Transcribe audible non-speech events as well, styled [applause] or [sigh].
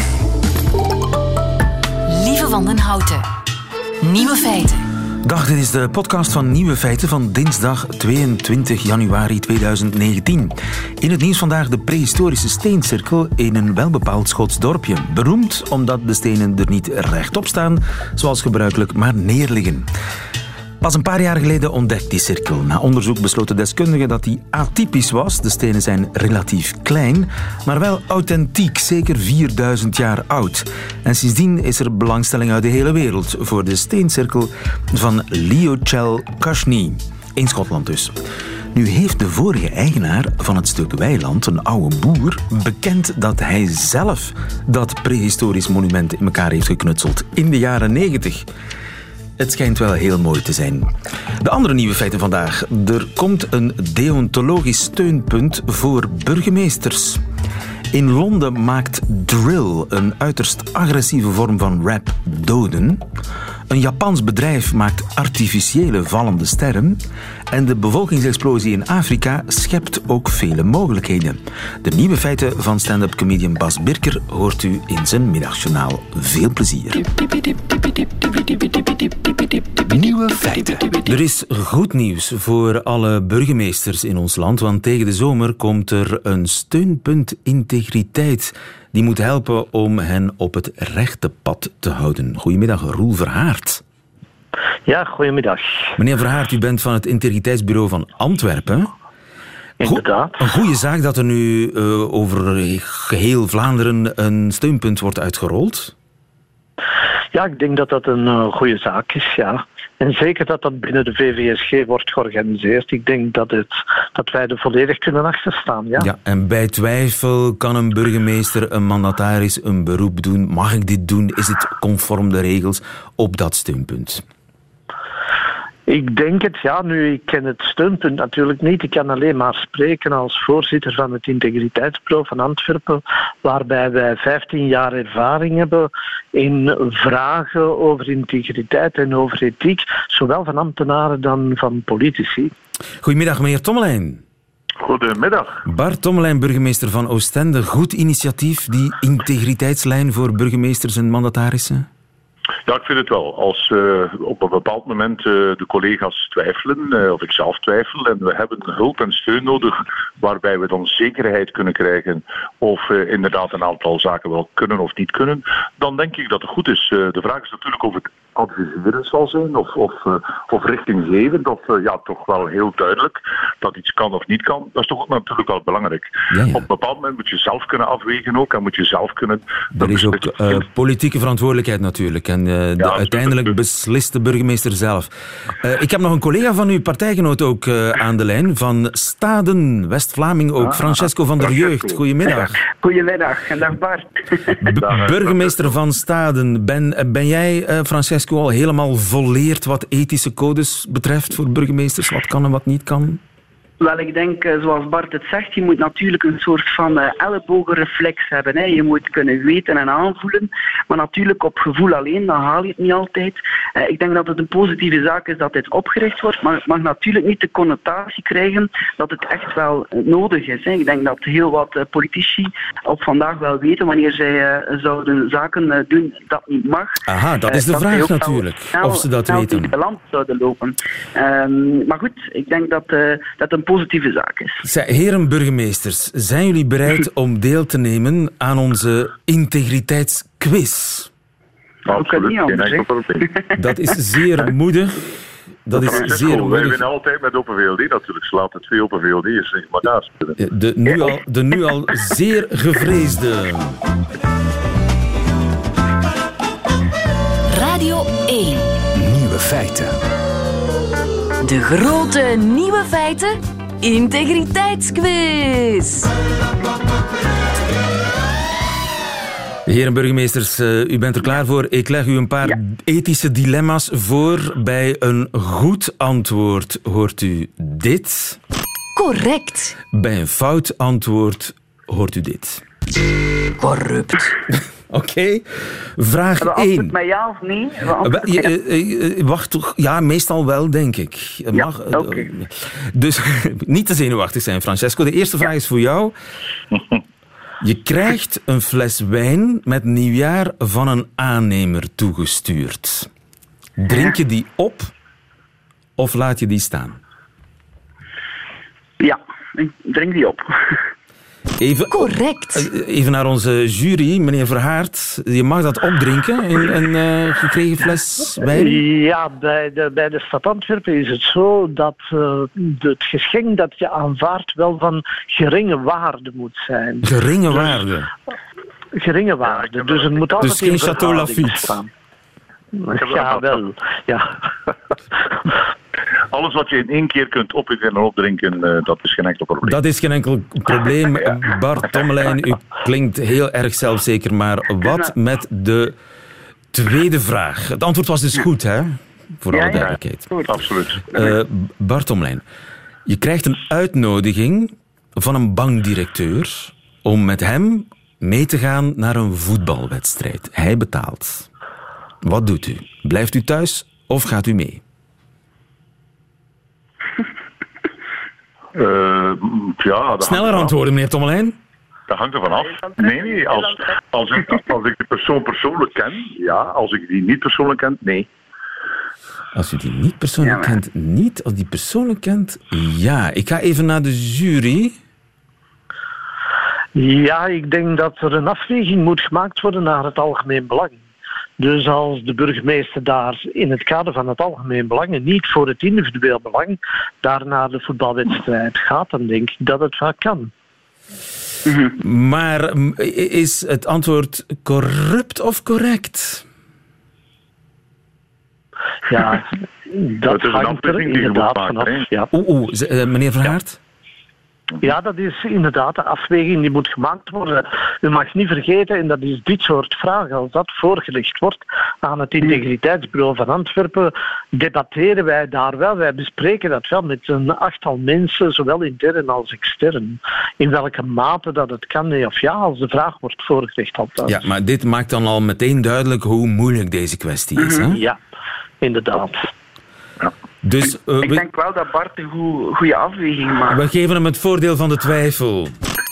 Lieve Wandenhouten. Nieuwe feiten. Dag, dit is de podcast van Nieuwe Feiten van dinsdag 22 januari 2019. In het nieuws vandaag de prehistorische steencirkel in een welbepaald Schots dorpje. Beroemd omdat de stenen er niet rechtop staan, zoals gebruikelijk, maar neerliggen. Pas een paar jaar geleden ontdekt die cirkel. Na onderzoek besloten deskundigen dat die atypisch was. De stenen zijn relatief klein, maar wel authentiek, zeker 4000 jaar oud. En sindsdien is er belangstelling uit de hele wereld voor de steencirkel van Leochel Kashni. In Schotland dus. Nu heeft de vorige eigenaar van het stuk weiland, een oude boer, bekend dat hij zelf dat prehistorisch monument in elkaar heeft geknutseld in de jaren 90. Het schijnt wel heel mooi te zijn. De andere nieuwe feiten vandaag. Er komt een deontologisch steunpunt voor burgemeesters. In Londen maakt drill, een uiterst agressieve vorm van rap, doden. Een Japans bedrijf maakt artificiële vallende sterren. En de bevolkingsexplosie in Afrika schept ook vele mogelijkheden. De nieuwe feiten van stand-up comedian Bas Birker hoort u in zijn middagjournaal. Veel plezier. Nieuwe feiten. Er is goed nieuws voor alle burgemeesters in ons land, want tegen de zomer komt er een steunpunt integriteit die moet helpen om hen op het rechte pad te houden. Goedemiddag, Roel Verhaart. Ja, goedemiddag. Meneer Verhaart, u bent van het Integriteitsbureau van Antwerpen. Inderdaad. Een goede zaak dat er nu uh, over geheel Vlaanderen een steunpunt wordt uitgerold. Ja, ik denk dat dat een uh, goede zaak is, ja. En zeker dat dat binnen de VVSG wordt georganiseerd. Ik denk dat, het, dat wij er volledig kunnen achterstaan. Ja. ja, en bij twijfel kan een burgemeester, een mandataris een beroep doen. Mag ik dit doen? Is het conform de regels op dat steunpunt? Ik denk het, ja. Nu, ik ken het steunpunt natuurlijk niet. Ik kan alleen maar spreken als voorzitter van het Integriteitsbureau van Antwerpen, waarbij wij 15 jaar ervaring hebben in vragen over integriteit en over ethiek, zowel van ambtenaren dan van politici. Goedemiddag, meneer Tommelijn. Goedemiddag. Bart Tommelijn, burgemeester van Oostende. Goed initiatief, die integriteitslijn voor burgemeesters en mandatarissen? Ja, ik vind het wel. Als uh, op een bepaald moment uh, de collega's twijfelen, uh, of ik zelf twijfel, en we hebben hulp en steun nodig waarbij we dan zekerheid kunnen krijgen of inderdaad een aantal zaken wel kunnen of niet kunnen, dan denk ik dat het goed is. de vraag is natuurlijk of het adviseren zal zijn of, of, uh, of richtinggevend of uh, ja, toch wel heel duidelijk dat iets kan of niet kan. Dat is toch ook natuurlijk wel belangrijk. Ja, ja. Op een bepaald moment moet je zelf kunnen afwegen ook en moet je zelf kunnen... Er is ook uh, politieke verantwoordelijkheid natuurlijk en de Ja, uiteindelijk beslist de burgemeester zelf. ik heb nog een collega van uw partijgenoot ook aan de lijn, van Staden, West-Vlaming ook, Ah, Francesco van der Francesco. Jeugd. Goedemiddag. [laughs] Goedemiddag en dag Bart. [laughs] B- burgemeester van Staden, ben, ben jij, eh, Francesco, al helemaal volleerd wat ethische codes betreft voor burgemeesters? Wat kan en wat niet kan? Wel, ik denk, eh, zoals Bart het zegt, je moet natuurlijk een soort van eh, ellebogenreflex hebben. Hè. Je moet kunnen weten en aanvoelen, maar natuurlijk op gevoel alleen, dan haal je het niet altijd. Eh, ik denk dat het een positieve zaak is dat dit opgericht wordt, maar het mag natuurlijk niet de connotatie krijgen dat het echt wel nodig is. Hè. Ik denk dat heel wat politici op vandaag wel weten wanneer zij zouden zaken doen dat niet mag. Aha, dat is de vraag natuurlijk, snel- of ze dat weten. tegen de land zouden lopen. Ehm, maar goed, ik denk dat eh, dat een positieve zaak is. Zij- Heren burgemeesters, zijn jullie bereid om deel te nemen aan onze integriteitsquiz? Absoluut, niet geen anders, enkel probleem. Dat is zeer moedig. Dat is zeer wij moedig. winnen altijd met Open VLD natuurlijk. Ze laten twee Open VLD'ers zich maar daar spelen. De nu al, de nu al zeer gevreesde. Radio 1. Nieuwe feiten. De grote nieuwe feiten. Integriteitsquiz. Heren burgemeesters, eh, u bent er klaar voor. Ik leg u een paar ethische dilemma's voor. Bij een goed antwoord hoort u dit. Correct. Bij een fout antwoord hoort u dit. Corrupt. Oké. Vraag We antwoord 1. met ja of met ja. eh, eh, wacht toch? Ja, meestal wel, denk ik. Ja, eh. Dus [laughs] niet te zenuwachtig zijn, Francesco. De eerste vraag is voor jou. [laughs] Je krijgt een fles wijn met nieuwjaar van een aannemer toegestuurd. Drink je die op of laat je die staan? Ja, ik drink die op. Even, Correct. eh, even naar onze jury, meneer Verhaert. Je mag dat opdrinken, een, een eh, gekregen fles wijn. Ja, bij de, bij de stad Antwerpen is het zo dat eh, het geschenk dat je aanvaardt wel van geringe waarde moet zijn. Geringe waarde. Geringe waarde. Dus het moet altijd geen in Château verhouding Lafite. staan. heb Ja, wel. Ja. Alles wat je in één keer kunt opeten en opdrinken, eh, dat is geen enkel probleem. Dat is geen enkel probleem. [laughs] Bart Tommelijn, u klinkt heel erg zelfzeker, maar wat met de tweede vraag? Het antwoord was dus goed, hè? Voor alle duidelijkheid. Absoluut. Eh, Bart Tommelijn, je krijgt een uitnodiging van een bankdirecteur om met hem mee te gaan naar een voetbalwedstrijd. Hij betaalt. Wat doet u? Blijft u thuis of gaat u mee? Eh, ja, Sneller antwoorden, meneer Tommelijn. Dat hangt ervan af. Nee, nee. Als, als, ik, als ik de persoon persoonlijk ken, ja. Als ik die niet persoonlijk ken, nee. Als u die niet persoonlijk Ja, kent, niet. Als die persoonlijk kent, ja. Ik ga even naar de jury. ja, ik denk dat er een afweging moet gemaakt worden naar het algemeen belang. Dus als de burgemeester daar in het kader van het algemeen belang en niet voor het individueel belang daar naar de voetbalwedstrijd gaat, dan denk ik dat het wel kan. Maar mm, is het antwoord corrupt of correct? Ja, [laughs] dat is een hangt er inderdaad vanaf. Ja. Oeh, eh, meneer Verhaert? Ja, dat is inderdaad de afweging die moet gemaakt worden. U mag niet vergeten, en dat is dit soort vragen, als dat voorgelegd wordt aan het Integriteitsbureau van Antwerpen, debatteren wij daar wel. Wij bespreken dat wel met een achttal mensen, zowel intern als extern. In welke mate dat het kan, nee of ja, als de vraag wordt voorgelegd althans. Ja, maar dit maakt dan al meteen duidelijk hoe moeilijk deze kwestie is. Hè? Ja, inderdaad. Dus eh, Ik we, denk wel dat Bart een goe- goede afweging maakt. we geven hem het voordeel van de twijfel.